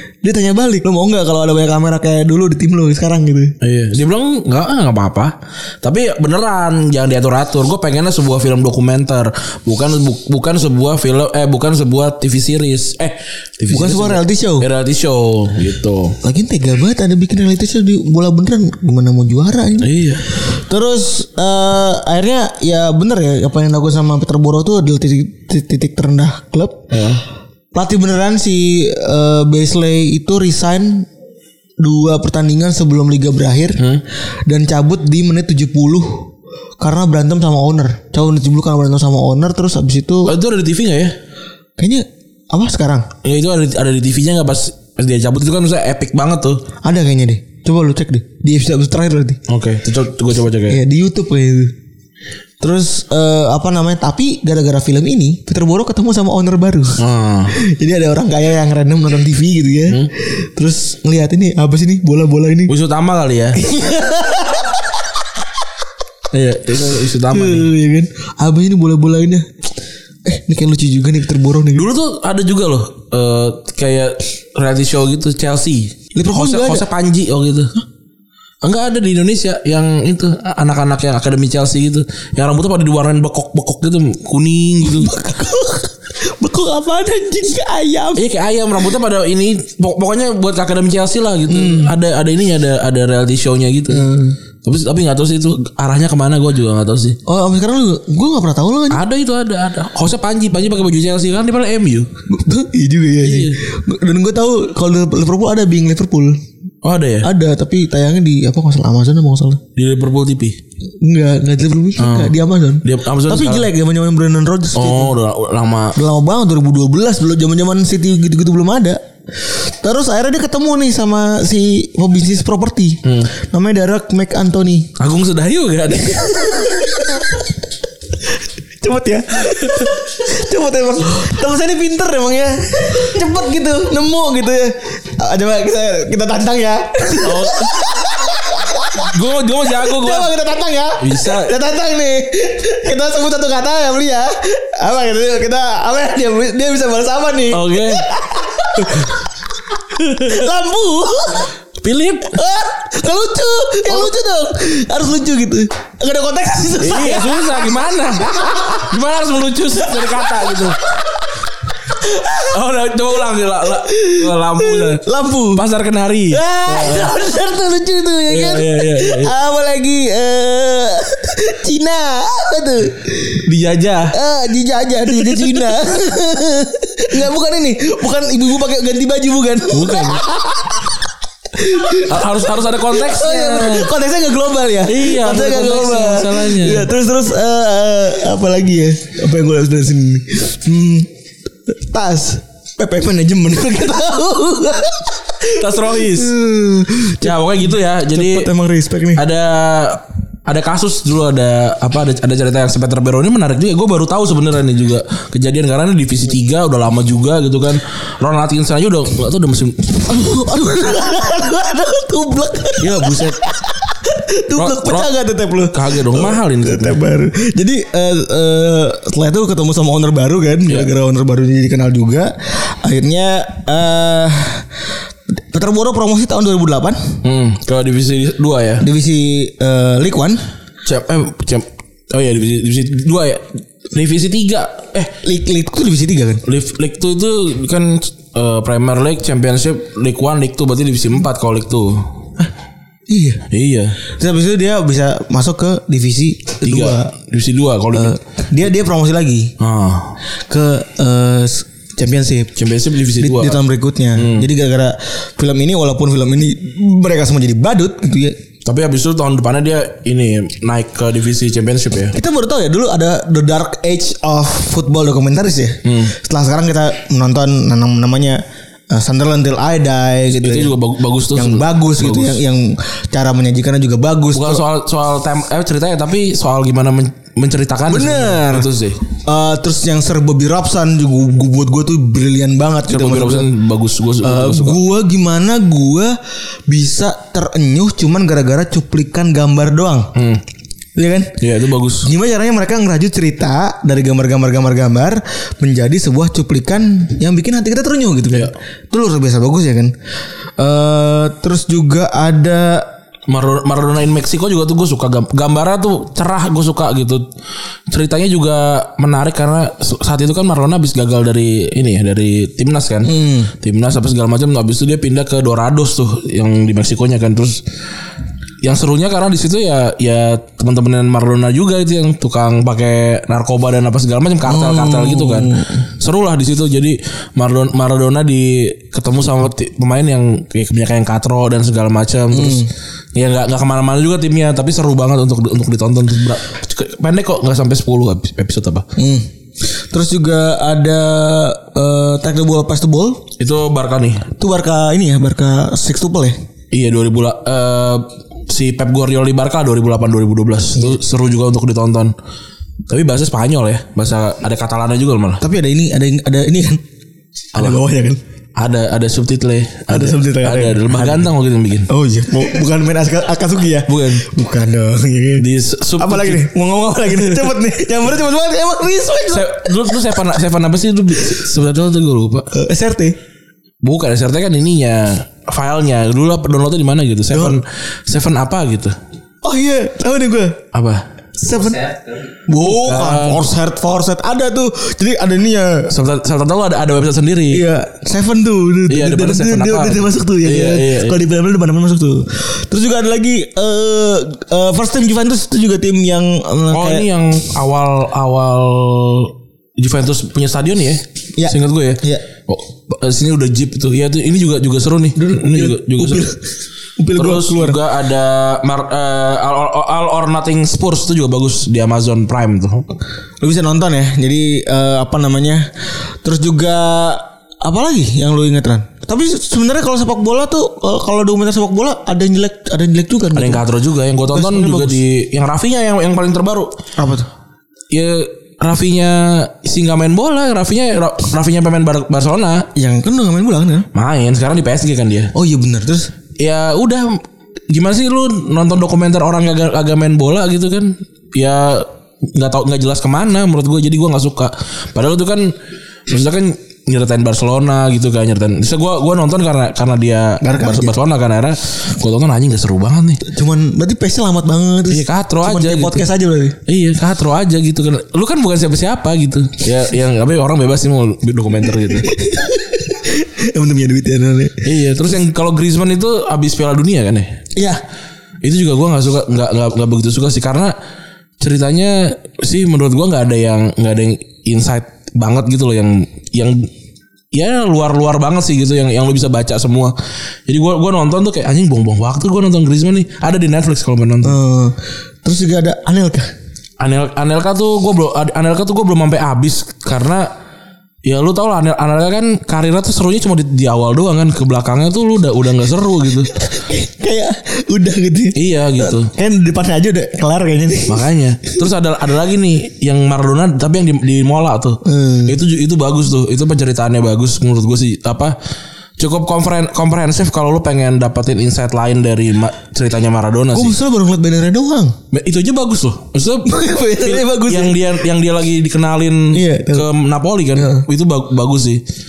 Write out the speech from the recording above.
Dia tanya balik lo mau nggak kalau ada banyak kamera kayak dulu di tim lo sekarang gitu Iya, dia bilang nggak ah, nggak apa-apa. Tapi beneran jangan diatur-atur. Gue pengennya sebuah film dokumenter, bukan bu- bukan sebuah film eh bukan sebuah TV series. Eh, TV bukan series sebuah reality show Eh, reality show gitu. Lagian tega banget ada bikin reality show di bola beneran gimana mau juara ini. Iya. Terus eh, akhirnya ya bener ya apa yang dilakukan sama Peter Boro tuh adalah titik, titik, terendah klub. Ya. Pelatih beneran si eh, Beasley itu resign dua pertandingan sebelum liga berakhir dan cabut di menit 70 karena berantem sama owner. Cabut menit 70 karena berantem sama owner terus habis itu Oh, itu ada di TV nggak ya? kayaknya apa sekarang? Ya itu ada ada di TV-nya nggak pas pas dia cabut itu kan misalnya epic banget tuh. Ada kayaknya deh. Coba lu cek deh di episode terakhir berarti. Oke, okay. gue coba cek ya. Iya di YouTube kayak gitu. Terus eh, apa namanya? Tapi gara-gara film ini Peter Boro ketemu sama owner baru. Ah. Jadi ada orang kaya yang random nonton TV gitu ya. Terus ngeliat ini apa sih nih bola-bola ini? Isu utama kali ya. Iya, itu isu utama nih. Iya kan? Apa ini bola-bola ini? Eh, ini kayak lucu juga nih Peter Boro nih. Dulu tuh ada juga loh eh, kayak reality show gitu Chelsea. Liverpool Jose. Jose Panji oh gitu. Enggak ada di Indonesia yang itu anak-anak yang akademi Chelsea gitu. Yang rambutnya pada diwarnain bekok-bekok gitu, kuning gitu. Bekok apa anjing kayak ayam? Iya kayak ayam rambutnya pada ini pok- pokoknya buat akademi Chelsea lah gitu. Ada ada ininya ada ada reality show-nya gitu. Tapi tapi nggak tahu sih itu arahnya ke mana gue juga nggak tahu sih. Oh, sampai sekarang lu gue gak pernah tahu loh. Ada itu ada ada. Jose Panji Panji pakai baju Chelsea kan dia pada MU. Iya juga ya sih. Dan gue tahu kalau Liverpool ada Being Liverpool. Oh ada ya Ada tapi tayangnya di apa nggak salah Amazon apa nggak salah. di Liverpool TV. Enggak, enggak di Liverpool enggak, di Amazon. Di Amazon Tapi sekarang. jelek zaman zaman Brandon Rodgers. Oh udah udah lama. Udah lama banget 2012 belum zaman zaman City gitu-gitu belum ada. Terus akhirnya dia ketemu nih sama si pebisnis properti. Namanya Derek McAnthony. Agung Sedayu gak ada. Cepet ya. Cepet emang. Temen saya ini pinter emang ya. Cepet gitu, nemu gitu ya. Coba kita kita tantang ya. Oh. gue gue mau jago gue. Coba kita tantang ya. Bisa. Kita tantang nih. Kita sebut satu kata ya beli ya. Apa gitu kita apa ya dia dia bisa balas apa nih? Oke. Lampu. Philip. Ah, Gak lucu Yang lucu dong Harus lucu gitu Gak ada konteks susah Iya susah gimana? Gimana harus melucu dari kata gitu. Oh, udah coba ulang la, la, la- lampu. Lampu. Pasar Kenari. Ah, bener tuh lucu tuh ya Iya, kan. iya, iya, iya. Apa lagi eh Cina apa tuh? Dijajah. Ah, dijajah di di Cina. Enggak bukan ini, bukan ibu-ibu pakai ganti baju bukan. Bukan. Ha- harus harus ada Oh, konteksnya. iya. Konteksnya gak global ya? Iya, konteksnya ada gak global. masalahnya. Iya, terus terus eh, eh, apa lagi ya? Apa yang gue harus dari sini? Hmm, tas. PP manajemen gak tahu. Tas Rohis. Ya pokoknya gitu ya. Jadi Cepet emang respect nih. ada ada kasus dulu ada apa ada ada cerita yang Peter Bero ini menarik juga. Gue baru tahu sebenarnya nih juga kejadian karena ini divisi 3 udah lama juga gitu kan. Ronald Atkinson aja udah nggak tahu udah musim Aduh, aduh, aduh, aduh, tublek. ya buset Tublek pecah gak tuh tap lu? kagak dong mahal ini. Tap baru. Jadi eh, eh, setelah itu ketemu sama owner baru kan, Iya. gara-gara owner baru jadi kenal juga. Akhirnya eh Peter Boro promosi tahun 2008 Hmm, ke divisi 2 ya. divisi eh, League One. Cep, eh, cep, oh ya divisi divisi 2 ya. Divisi 3 eh League League itu divisi 3 kan? League, League 2 itu kan eh, Premier League, Championship, League 1, League 2 berarti divisi 4 kalau League 2. Iya. Iya. Terus habis itu dia bisa masuk ke divisi kedua. 3. Divisi 2 kalau Eh, dia dia promosi lagi Ah, ke eh, championship. Championship divisi di, 2. di tahun berikutnya. Jadi gara-gara film ini walaupun film ini mereka semua jadi badut gitu ya. Tapi habis itu tahun depannya dia ini naik ke divisi Championship ya. Kita baru tahu ya dulu ada The Dark Age of Football dokumentaris ya. Setelah sekarang kita menonton nam- namanya uh, Sunderland Till I Die gitu Itu ya. juga bagus, bagus tuh. yang bagus, gitu yang yang cara menyajikannya juga bagus. Bukan soal soal tem eh ceritanya tapi soal gimana men- menceritakan Bener. itu sih. Uh, terus yang Sir Bobby Robson juga gua- buat gue tuh brilian banget gitu. Bobby. Robson bagus gue Uh, gua gimana gua bisa terenyuh cuman gara-gara cuplikan gambar doang. Hmm. Iya kan? Iya itu bagus. Gimana caranya mereka ngerajut cerita dari gambar-gambar gambar-gambar menjadi sebuah cuplikan yang bikin hati kita terenyuh gitu kan. Itu luar biasa bagus ya kan. Eh terus juga ada Mar- Maradona in Mexico juga tuh gue suka gam- gambarnya tuh cerah gue suka gitu ceritanya juga menarik karena saat itu kan Maradona habis gagal dari ini ya dari timnas kan timnas apa segala macam habis itu dia pindah ke Dorados tuh yang di Meksikonya kan terus yang serunya karena di situ ya ya teman-teman Maradona juga itu yang tukang pakai narkoba dan apa segala macam kartel-kartel gitu kan. Seru lah di situ. Jadi Maradona, Maradona di ketemu sama pemain yang kayak kebanyakan yang katro dan segala macam. Terus ya nggak nggak ke mana-mana juga timnya tapi seru banget untuk untuk ditonton pendek kok nggak sampai 10 episode apa. Hmm, terus juga ada eh Take the Ball Pass the Ball. itu Barca nih. Itu Barca ini ya, Barca Sextuple ya. Iya 2000 lah eh, si Pep Guardiola di Barca 2008 2012 itu seru juga untuk ditonton. Tapi bahasa Spanyol ya, bahasa ada Catalana juga malah. Tapi ada ini, ada ada ini kan. Ada bawahnya kan. Ada ada subtitle. Ada subtitle, Ada, ada. ada lebah ganteng waktu itu yang bikin. Oh iya, bukan main Aka- Akatsuki ya? Bukan. Bukan dong. iya. Di sub Apa lagi nih? Mau ngomong apa lagi nih? Cepet nih. Nyampernya cepet banget. Emang respect. Dulu dulu saya pernah saya pernah apa sih dulu sebetulnya tuh gue lupa. Eh, SRT. Bukan SRT kan ininya filenya dulu lah downloadnya di mana gitu. Seven Seven apa gitu. Oh iya, tahu nih gue. Apa? Seven. Bukan. Forset, Forset. Ada tuh. Jadi ada ini ya. Saya tahu ada ada website sendiri. Iya, Seven tuh. Iya, dia- Seven dia- apa? dia- dia masuk tuh ya. Iya, kan? iya, Kalau di depan depan masuk tuh. Terus juga ada lagi eh eh, first team Juventus itu juga tim yang eh, Oh kayak ini yang awal awal Juventus punya stadion ya? Iya. Singkat gue ya. Iya. Oh, di sini udah jeep itu. Ya tuh ini juga juga seru nih. Ini juga juga seru. Upil Terus juga ada Mar, eh, All, All- All or Nothing Spurs itu juga bagus di Amazon Prime tuh. lu bisa nonton ya. Jadi eh, apa namanya? Terus juga apa lagi yang lu inget Ran? Tapi sebenarnya kalau sepak bola tuh eh, kalau dokumenter sepak bola ada yang jelek, ada yang jelek juga. Ada gitu. yang katro juga yang gue tonton juga bagus. di yang Rafinya yang yang paling terbaru. Apa tuh? Ya Rafinya sih nggak main bola, Rafinya Ra- Rafinya pemain Bar- Barcelona. Yang kan udah gak main bola kan? ya? Main sekarang di PSG kan dia. Oh iya benar. Terus ya udah gimana sih lu nonton dokumenter orang agak, agak main bola gitu kan ya nggak tahu nggak jelas ke mana menurut gue jadi gue nggak suka padahal itu kan maksudnya kan nyeritain Barcelona gitu kan nyeritain. Bisa gua gua nonton karena karena dia Barca. Barcelona kan akhirnya gua tonton anjing gak seru banget nih. Cuman berarti pace lambat banget. Iya, katro cuman aja kayak gitu. podcast aja berarti. Iya katro aja gitu kan Lu kan bukan siapa-siapa gitu Ya yang apa orang bebas sih mau bikin dokumenter gitu Yang punya duit ya. Nol. Iya terus yang kalau Griezmann itu Abis Piala Dunia kan ya Iya. Itu juga gua nggak suka nggak nggak nggak begitu suka sih Karena ceritanya sih menurut gua nggak ada yang nggak ada yang insight banget gitu loh yang yang ya luar-luar banget sih gitu yang yang lu bisa baca semua. Jadi gua gua nonton tuh kayak anjing buang-buang waktu gua nonton Griezmann nih. Ada di Netflix kalau mau nonton. Eh, terus juga ada Anelka. Anel Anelka tuh gue belum Anelka tuh gue belum sampai habis karena ya lu tau lah Anel, Anelka kan karirnya tuh serunya cuma di, di awal doang kan. Ke belakangnya tuh lu udah udah nggak seru gitu. Kayak udah gitu. iya gitu. Kan di depannya aja udah kelar kayaknya nih. makanya. Terus ada ada lagi nih yang Maradona tapi yang di, di Mola tuh. Hmm. itu itu bagus tuh. Itu penceritaannya bagus menurut gue sih. Apa cukup komprehensif kalau lu pengen dapetin insight lain dari ma- ceritanya Maradona Gue sih. baru ngeliat bannernya doang. itu aja bagus loh. Maksudnya Bannernya bagus. yang dia yang dia lagi dikenalin Iya, ke Napoli kan itu bag- bagus sih.